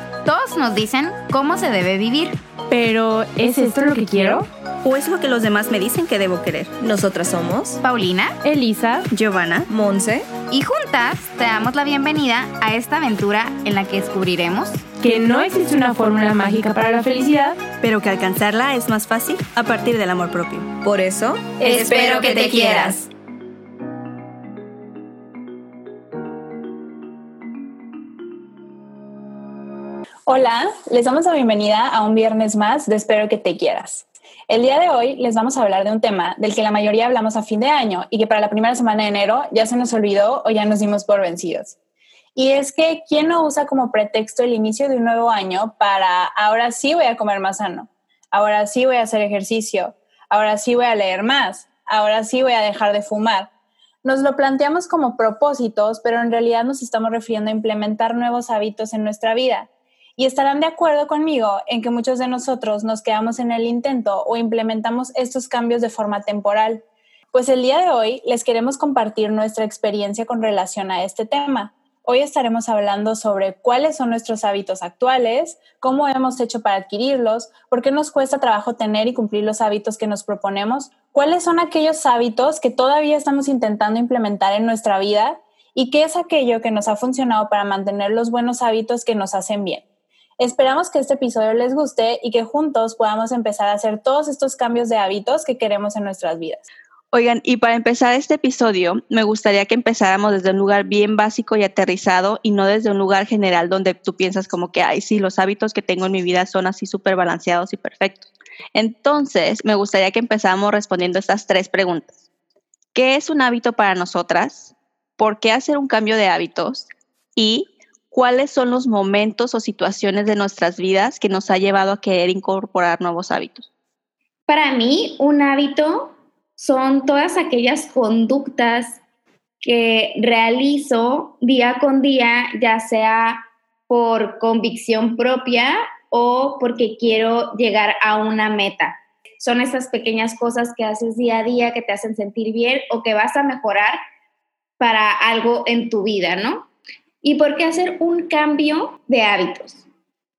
Todos nos dicen cómo se debe vivir. Pero, ¿es esto lo que quiero? ¿O es lo que los demás me dicen que debo querer? Nosotras somos Paulina, Elisa, Giovanna, Monse, y juntas te damos la bienvenida a esta aventura en la que descubriremos que no existe una fórmula mágica para la felicidad, pero que alcanzarla es más fácil a partir del amor propio. Por eso, espero que te quieras. Hola, les damos la bienvenida a un viernes más de Espero que te quieras. El día de hoy les vamos a hablar de un tema del que la mayoría hablamos a fin de año y que para la primera semana de enero ya se nos olvidó o ya nos dimos por vencidos. Y es que, ¿quién no usa como pretexto el inicio de un nuevo año para ahora sí voy a comer más sano? Ahora sí voy a hacer ejercicio. Ahora sí voy a leer más. Ahora sí voy a dejar de fumar. Nos lo planteamos como propósitos, pero en realidad nos estamos refiriendo a implementar nuevos hábitos en nuestra vida y estarán de acuerdo conmigo en que muchos de nosotros nos quedamos en el intento o implementamos estos cambios de forma temporal. Pues el día de hoy les queremos compartir nuestra experiencia con relación a este tema. Hoy estaremos hablando sobre cuáles son nuestros hábitos actuales, cómo hemos hecho para adquirirlos, por qué nos cuesta trabajo tener y cumplir los hábitos que nos proponemos, cuáles son aquellos hábitos que todavía estamos intentando implementar en nuestra vida y qué es aquello que nos ha funcionado para mantener los buenos hábitos que nos hacen bien. Esperamos que este episodio les guste y que juntos podamos empezar a hacer todos estos cambios de hábitos que queremos en nuestras vidas. Oigan, y para empezar este episodio, me gustaría que empezáramos desde un lugar bien básico y aterrizado y no desde un lugar general donde tú piensas como que, ay, sí, los hábitos que tengo en mi vida son así súper balanceados y perfectos. Entonces, me gustaría que empezáramos respondiendo estas tres preguntas. ¿Qué es un hábito para nosotras? ¿Por qué hacer un cambio de hábitos? Y cuáles son los momentos o situaciones de nuestras vidas que nos ha llevado a querer incorporar nuevos hábitos. Para mí, un hábito son todas aquellas conductas que realizo día con día, ya sea por convicción propia o porque quiero llegar a una meta. Son esas pequeñas cosas que haces día a día que te hacen sentir bien o que vas a mejorar para algo en tu vida, ¿no? ¿Y por qué hacer un cambio de hábitos?